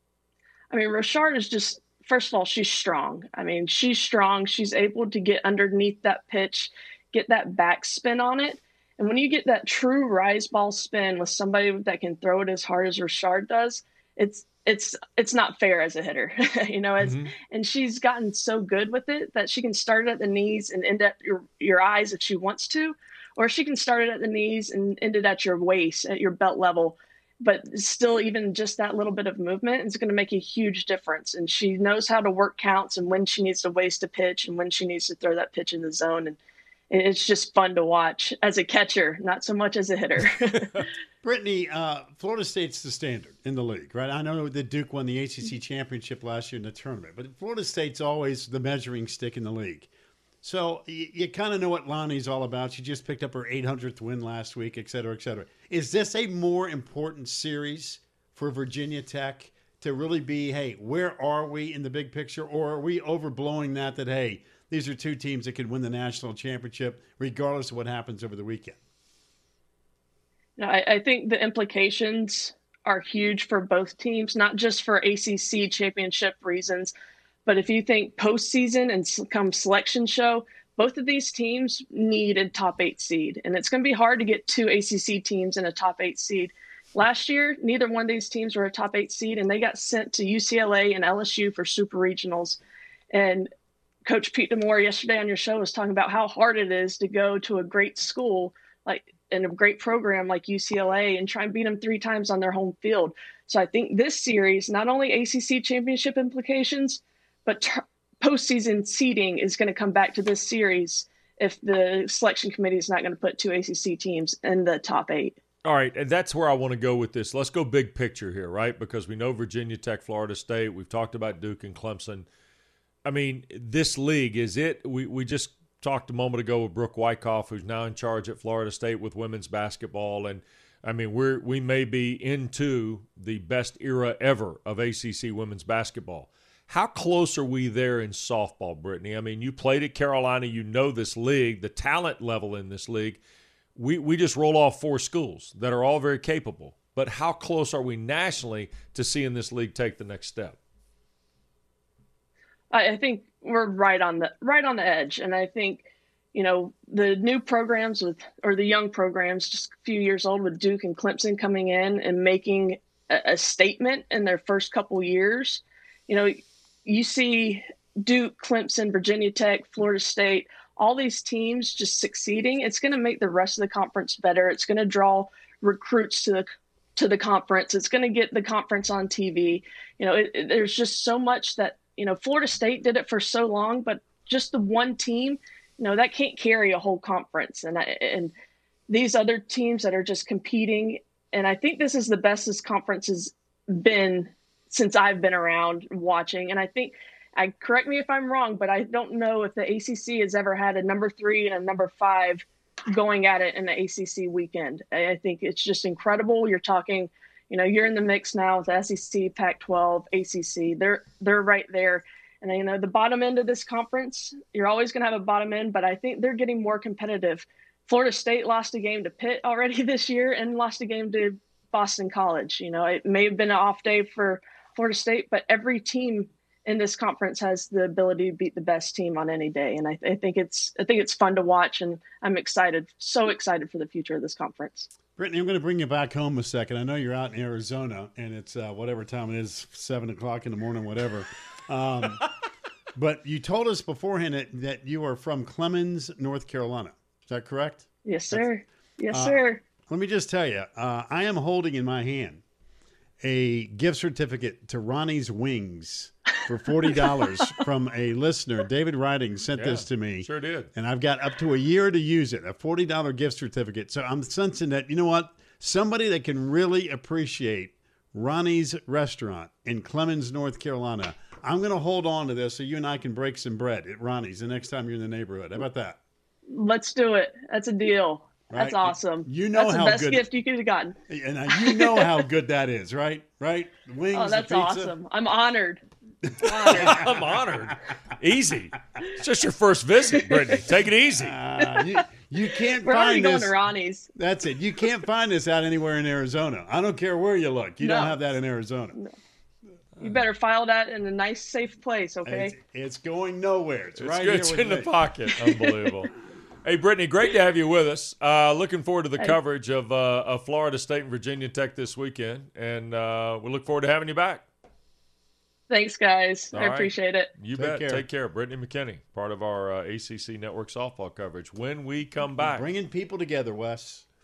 I mean Rochard is just first of all she's strong. I mean she's strong. She's able to get underneath that pitch, get that backspin on it. And when you get that true rise ball spin with somebody that can throw it as hard as Rochard does, it's it's it's not fair as a hitter, you know. As mm-hmm. and she's gotten so good with it that she can start it at the knees and end at your your eyes if she wants to, or she can start it at the knees and end it at your waist at your belt level. But still, even just that little bit of movement is going to make a huge difference. And she knows how to work counts and when she needs to waste a pitch and when she needs to throw that pitch in the zone. And it's just fun to watch as a catcher, not so much as a hitter. Brittany, uh, Florida State's the standard in the league, right? I know that Duke won the ACC championship last year in the tournament, but Florida State's always the measuring stick in the league. So you, you kind of know what Lonni's all about. She just picked up her 800th win last week, et cetera, et cetera. Is this a more important series for Virginia Tech to really be, hey, where are we in the big picture? Or are we overblowing that, that, hey, these are two teams that could win the national championship regardless of what happens over the weekend? I, I think the implications are huge for both teams, not just for ACC championship reasons, but if you think postseason and come selection show, both of these teams need a top eight seed, and it's going to be hard to get two ACC teams in a top eight seed. Last year, neither one of these teams were a top eight seed, and they got sent to UCLA and LSU for super regionals. And Coach Pete D'Amour yesterday on your show was talking about how hard it is to go to a great school like and a great program like UCLA and try and beat them three times on their home field. So I think this series, not only ACC championship implications, but t- postseason seeding is going to come back to this series if the selection committee is not going to put two ACC teams in the top eight. All right, and that's where I want to go with this. Let's go big picture here, right? Because we know Virginia Tech, Florida State. We've talked about Duke and Clemson. I mean, this league is it? We we just talked a moment ago with Brooke Wyckoff, who's now in charge at Florida State with women's basketball, and I mean we're we may be into the best era ever of ACC women's basketball. How close are we there in softball, Brittany? I mean, you played at Carolina, you know this league, the talent level in this league. We we just roll off four schools that are all very capable. But how close are we nationally to seeing this league take the next step? I, think we're right on the right on the edge, and I think you know the new programs with or the young programs, just a few years old with Duke and Clemson coming in and making a, a statement in their first couple years. You know, you see Duke, Clemson, Virginia Tech, Florida State, all these teams just succeeding. It's going to make the rest of the conference better. It's going to draw recruits to the to the conference. It's going to get the conference on TV. You know, it, it, there's just so much that you know, Florida State did it for so long, but just the one team, you know, that can't carry a whole conference. And and these other teams that are just competing, and I think this is the best this conference has been since I've been around watching. And I think, I correct me if I'm wrong, but I don't know if the ACC has ever had a number three and a number five going at it in the ACC weekend. I think it's just incredible. You're talking you know, you're in the mix now with SEC, Pac-12, ACC. They're they're right there. And you know, the bottom end of this conference, you're always going to have a bottom end, but I think they're getting more competitive. Florida State lost a game to Pitt already this year and lost a game to Boston College. You know, it may have been an off day for Florida State, but every team in this conference has the ability to beat the best team on any day. And I, I think it's I think it's fun to watch, and I'm excited, so excited for the future of this conference. Brittany, I'm going to bring you back home a second. I know you're out in Arizona, and it's uh, whatever time it is, seven o'clock in the morning, whatever. Um, But you told us beforehand that, that you are from Clemmons, North Carolina. Is that correct? Yes, sir. Yes, Uh, sir. Let me just tell you, uh, I am holding in my hand a gift certificate to Ronnie's Wings for forty dollars from a listener. David Riding sent Yeah, this to me. sure did. and I've got up to a year to use it. A forty dollar gift certificate. So I'm sensing that you know what, somebody that can really appreciate Ronnie's restaurant in Clemmons, North Carolina. I'm going to hold on to this so you and I can break some bread at Ronnie's the next time you're in the neighborhood. How about that? Let's do it. That's a deal. That's awesome. You know that's how the best good- gift you could have gotten. And uh, you know how good that is, right? Right? Wings, Oh, that's pizza. awesome. I'm honored. honored. I'm honored. Easy. It's just your first visit, Brittany. Take it easy. Uh, you, you can't We're already find going this. to Ronnie's. That's it. You can't find this out anywhere in Arizona. I don't care where you look. You don't have that in Arizona. You better file that in a nice, safe place, okay? It's, it's going nowhere. It's, It's, right good. here It's with in the pocket. Unbelievable. Hey, Brittany, great to have you with us. Uh, looking forward to the Hey. coverage of, uh, of Florida State and Virginia Tech this weekend, and uh, we look forward to having you back. Thanks, guys. All I right. appreciate it. You Take bet. care. Take care. Brittany McKinney, part of our uh, ACC Network softball coverage. When we come back Bringing people together, Wes.